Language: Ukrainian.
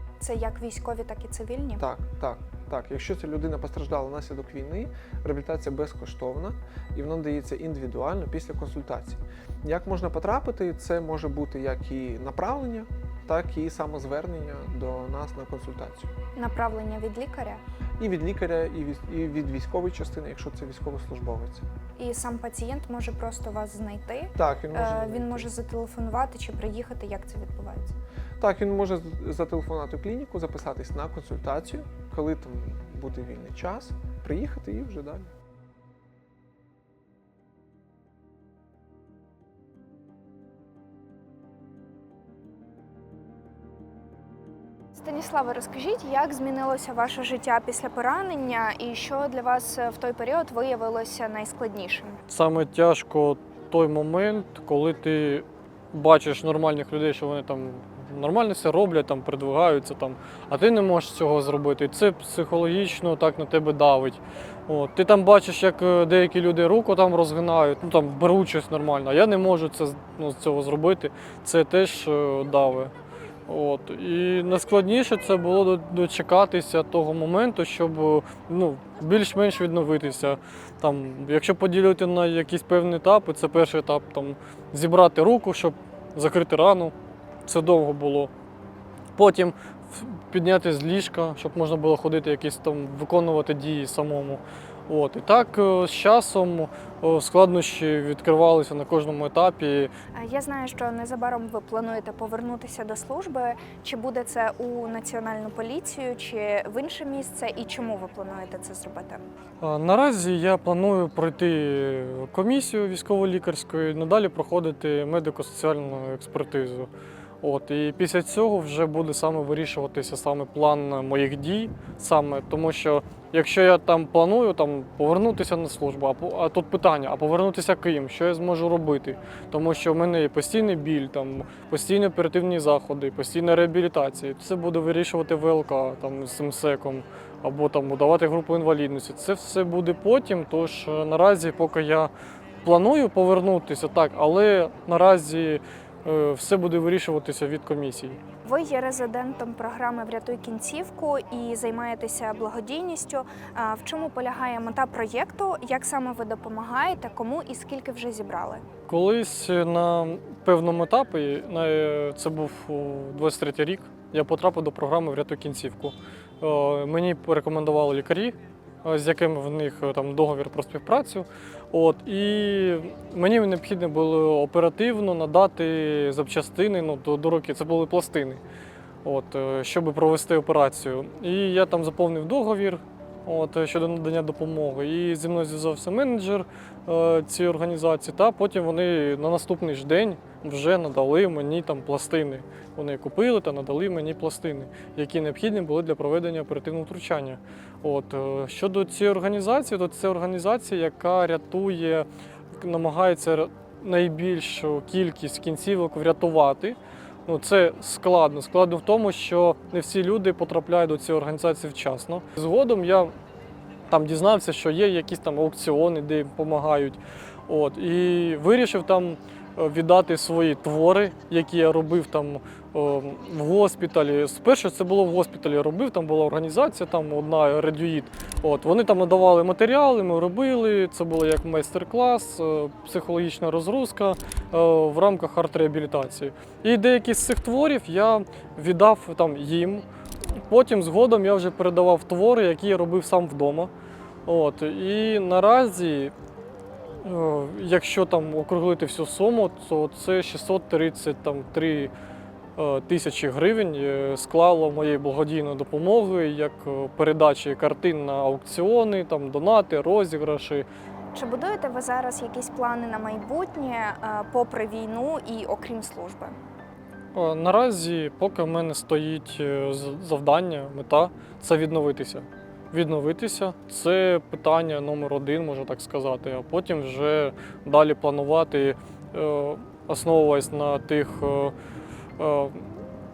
Це як військові, так і цивільні. Так, так, так. Якщо ця людина постраждала внаслідок війни, реабілітація безкоштовна і вона дається індивідуально після консультації. Як можна потрапити, це може бути як і направлення, так і самозвернення до нас на консультацію. Направлення від лікаря, І від лікаря, і від, і від військової частини, якщо це військовослужбовець. і сам пацієнт може просто вас знайти. Так, він може Е, Він може зателефонувати чи приїхати. Як це відбувається? Так, він може зателефонувати в клініку, записатись на консультацію, коли там буде вільний час, приїхати і вже далі. Станіславе, розкажіть, як змінилося ваше життя після поранення, і що для вас е, в той період виявилося найскладнішим? Саме тяжко той момент, коли ти бачиш нормальних людей, що вони там нормально все роблять, там передвигаються, там, а ти не можеш цього зробити. І це психологічно так на тебе давить. От. Ти там бачиш, як е, деякі люди руку там розгинають, ну там беруть щось нормально, а я не можу це, ну, цього зробити. Це теж е, давить. От. І найскладніше це було дочекатися того моменту, щоб е, ну, більш-менш відновитися. Там, якщо поділити на якісь певні етапи, це перший етап там, зібрати руку, щоб закрити рану. Це довго було. Потім підняти з ліжка, щоб можна було ходити, якісь там виконувати дії самому. От. І так е, з часом е, складнощі відкривалися на кожному етапі. Я знаю, що незабаром ви плануєте повернутися до служби. Чи буде це у національну поліцію, чи в інше місце, і чому ви плануєте це зробити? Наразі я планую пройти комісію військово-лікарську і надалі проходити медико-соціальну експертизу. От, і після цього вже буде саме вирішуватися саме план моїх дій, саме тому що якщо я там планую там повернутися на службу, а, тут питання, а повернутися ким, що я зможу робити? Тому що в мене є постійний біль, там постійні оперативні заходи, постійна реабілітація. Це буде вирішувати ВЛК там з МСЕКом або там давати групу інвалідності. Це все буде потім. Тож е, наразі, поки я планую повернутися, так, але наразі все буде вирішуватися від комісії. Ви є резидентом програми Врятуй кінцівку і займаєтеся благодійністю. А В чому полягає мета проєкту? Як саме ви допомагаєте? Кому і скільки вже зібрали? Колись е, на певному етапі, е, це був 23 рік, я потрапив до програми Врятуй кінцівку. Е, Мені порекомендували лікарі, е, з яким в них е, там договір про співпрацю. От, і мені необхідно було оперативно надати запчастини ну, до, до руки, це були пластини, от, е, щоб провести операцію. І я там заповнив договір от, е, щодо надання допомоги. І зі мною зв'язався менеджер е, цієї організації, та потім вони на наступний ж день вже надали мені там пластини. Вони купили та надали мені пластини, які необхідні були для проведення оперативного втручання. От е, щодо цієї організації, то це організація, яка рятує, намагається найбільшу кількість кінцівок врятувати. Ну, це складно. Складно в тому, що не всі люди потрапляють до цієї організації вчасно. Згодом я там дізнався, що є якісь там аукціони, де їм допомагають. От, і вирішив там е, віддати свої твори, які я робив там в госпіталі. Спершу це було в госпіталі. Робив, там була організація, там одна Редюїд. От, вони там надавали матеріали, ми робили. Це було як майстер-клас, е, психологічна розгрузка е, в рамках арт-реабілітації. І деякі з цих творів я віддав там їм. Потім згодом я вже передавав твори, які я робив сам вдома. От, і наразі, е, якщо там округлити всю суму, то це 633 е, тисячі гривень е, склало моєї благодійної допомоги, як е, передачі картин на аукціони, там донати, розіграші. Чи будуєте ви зараз якісь плани на майбутнє е, попри війну і окрім служби? Е, Наразі, поки в мене стоїть е, завдання, мета це відновитися. Відновитися це питання номер один, можна так сказати, а потім вже далі планувати, е, основуваясь на тих е, е,